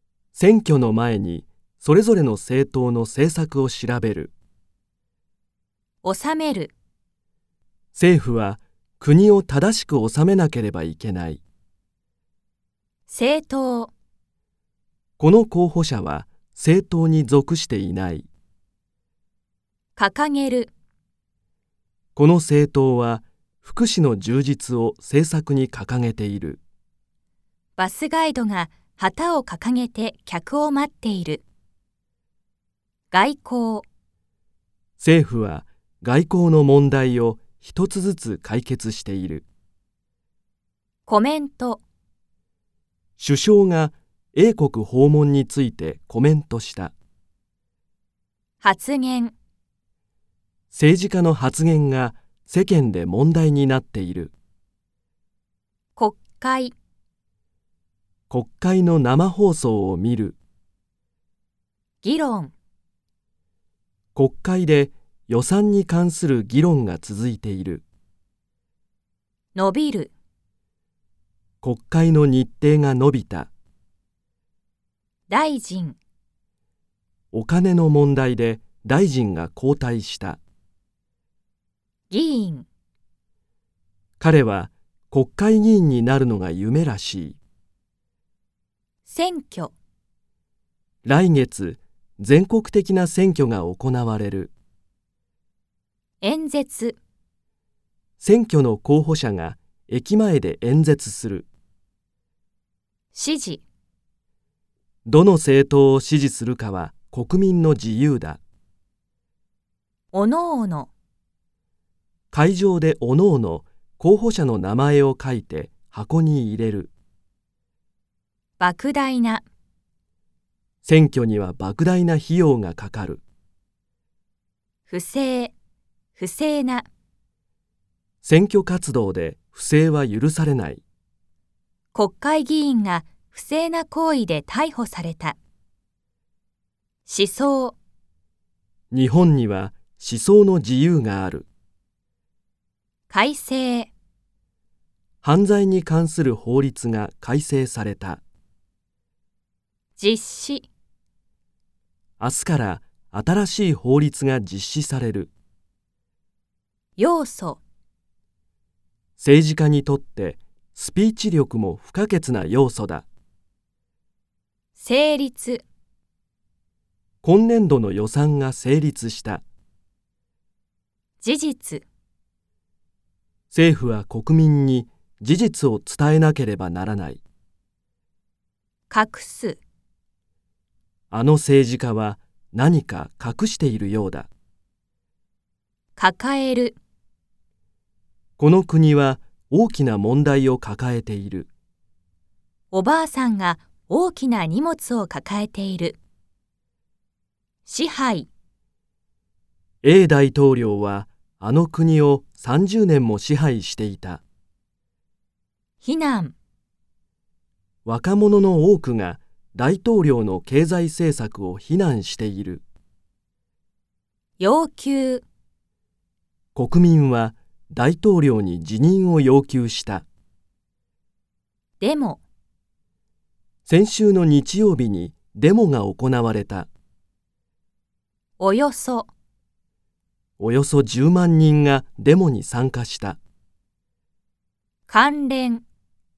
選挙の前にそれぞれの政党の政策を調べる収める、政府は国を正しく治めなければいけない政党、この候補者は政党に属していない掲げる、この政党は福祉の充実を政策に掲げているバスガイドが旗を掲げて客を待っている。外交、政府は外交の問題を一つずつ解決しているコメント、首相が英国訪問についてコメントした発言、政治家の発言が世間で問題になっている国会、国会の生放送を見る議論、国会で予算に関する議論が続いている伸びる、国会の日程が伸びた大臣、お金の問題で大臣が交代した議員、彼は国会議員になるのが夢らしい選挙、来月全国的な選挙が行われる演説、選挙の候補者が駅前で演説する支持、どの政党を支持するかは国民の自由だおのおの、会場でおのおの候補者の名前を書いて箱に入れる莫大な、選挙には莫大な費用がかかる不正、不正な、選挙活動で不正は許されない国会議員が不正な行為で逮捕された。思想、日本には思想の自由がある改正、犯罪に関する法律が改正された実施、明日から新しい法律が実施される要素、政治家にとってスピーチ力も不可欠な要素だ成立、今年度の予算が成立した事実、政府は国民に事実を伝えなければならない隠す、あの政治家は何か隠しているようだ抱える、この国は大きな問題を抱えているおばあさんが大きな荷物を抱えている。支配、 A 大統領はあの国を30年も支配していた避難、若者の多くが大統領の経済政策を非難している要求、国民は大統領に辞任を要求したデモ、先週の日曜日にデモが行われたおよそ、およそ10万人がデモに参加した関連。